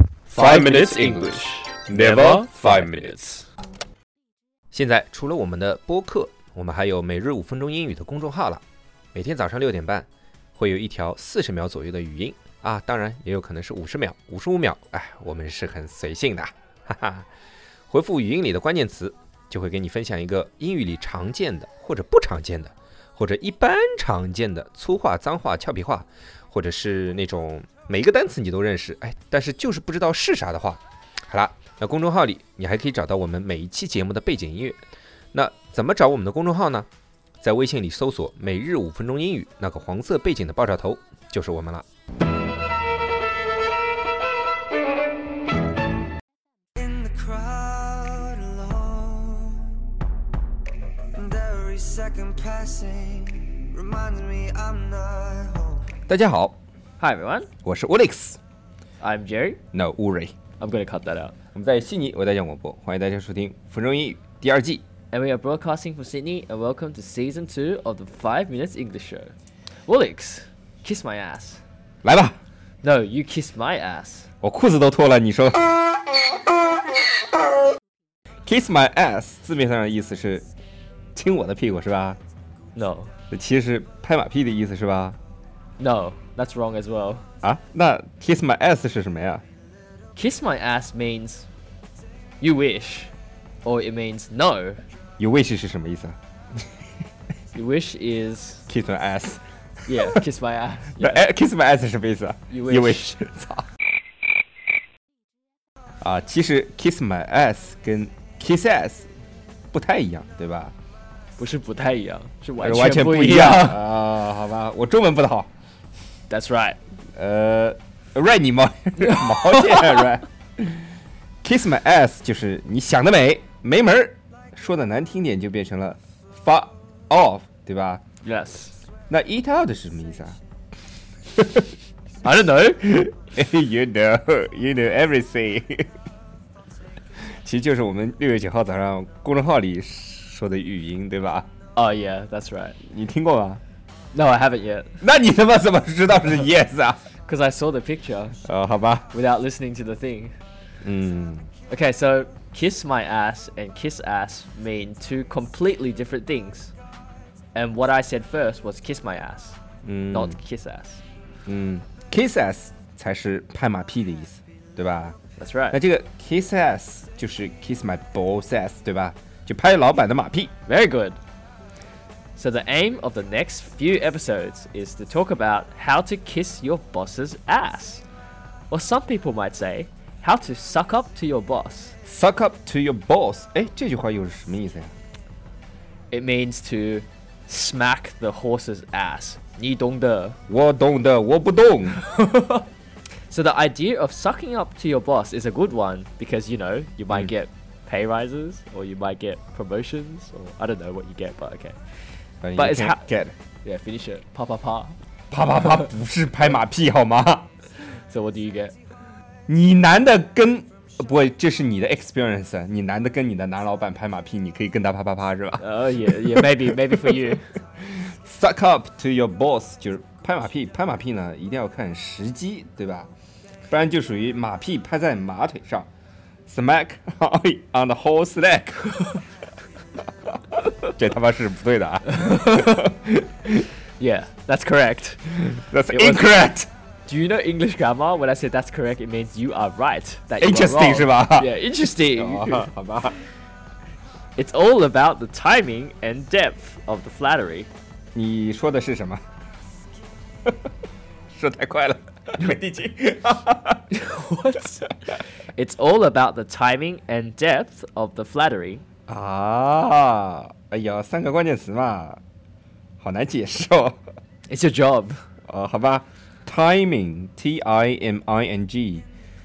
Five minutes English, never five minutes。现在除了我们的播客，我们还有每日五分钟英语的公众号了。每天早上六点半，会有一条四十秒左右的语音啊，当然也有可能是五十秒、五十五秒。哎，我们是很随性的，哈哈。回复语音里的关键词，就会给你分享一个英语里常见的或者不常见的，或者一般常见的粗话、脏话、俏皮话，或者是那种每一个单词你都认识，哎，但是就是不知道是啥的话。好啦，那公众号里你还可以找到我们每一期节目的背景音乐。那怎么找我们的公众号呢？在微信里搜索“每日五分钟英语”，那个黄色背景的爆炸头就是我们了。 in the crowd alone. And every second passing reminds me I'm not home. 大家好， Hi everyone, 我是 Alex。 I'm Jerry. No worry， I'm gonna cut that out. 我们在悉尼为大家广播，欢迎大家收听《五分钟英语》第二季。 And we are broadcasting from Sydney, and welcome to season two of the Five Minutes English Show. Woolix, kiss my ass. 来吧， No, you kiss my ass. 我裤子都脱了，你说。Kiss my ass，字面上的意思是亲我的屁股是吧？ No, 其实是拍马屁的意思是吧？ no, that's wrong as well. 啊，那 kiss my ass 是什么呀？ Kiss my ass means you wish, or it means no. You wish 是什么意思啊 You wish is ？Kiss my ass， yeah, kiss my ass. 那 哎、k i s s my ass 是什么意思啊 You You wish wish，操！ 啊，其实 kiss my ass 跟 kiss ass 不太一样，对吧？不是不太一样，是完而完全不一样。 啊！好吧，我中文不太好， That's right. 呃，right 你毛 毛线啊 right。Kiss my ass 就是你想得美，没门儿。说的难听点就变成了 fuck off，对吧？ Yes. 那 eat out 是什么意思啊 I don't know. ？You know, you know everything 。 其实就是我们六月九号早上公众号里说的语音，对吧？ Oh yeah, that's right. 你听过吗？ No, I haven't yet, 那你他妈怎么知道 是 yes 啊？ because I saw the picture 呃，好吧， without listening to the thing. 嗯， Okay, so kiss my ass and kiss ass mean two completely different things. And what I said first was kiss my ass, not kiss ass. kiss ass 才是拍马屁的意思，对吧？ That's right. 那这个 kiss ass 就是 kiss my boss ass，对吧？就拍老板的马屁。 Very good. So the aim of the next few episodes is to talk about how to kiss your boss's ass. Or some people might say, how to suck up to your boss. Suck up to your boss，哎，这句话又是什么意思呀？ It means to smack the horse's ass. 你懂的.我懂的，我不 懂。 So the idea of sucking up to your boss is a good one because you know, you might get pay rises or you might get promotions or I don't know what you get, but okay. But But it's you can't ha- get Yeah, finish it. Pa pa pa. 啪啪啪，不是拍马屁好吗？ So what do you get? 你男的跟呃不，这是你的 experience，啊你男的跟你的男老板拍马屁，你可以跟他啪啪啪是吧 Oh yeah, yeah, maybe, maybe for you. ？Suck up to your boss 就是拍马屁，拍马屁呢一定要看时机，对吧？不然就属于马屁拍在马腿上，smack on the horse leg 。 这他妈是不对的啊 Yeah, that's correct. ！That's It was- incorrect。 Do you know English grammar? When I say that's correct, it means you are right. That you are Interesting, wrong. 是吧？ Yeah, 哦 interesting. 好吧， it's all about the timing and depth of the flattery. 你说的是什么？ 说太快了，没听清。 what? It's all about the timing and depth of the flattery. 啊，哎呀，三个关键词嘛，好难解释哦。 It's your job. 哦，好吧，timing，t i m i n g，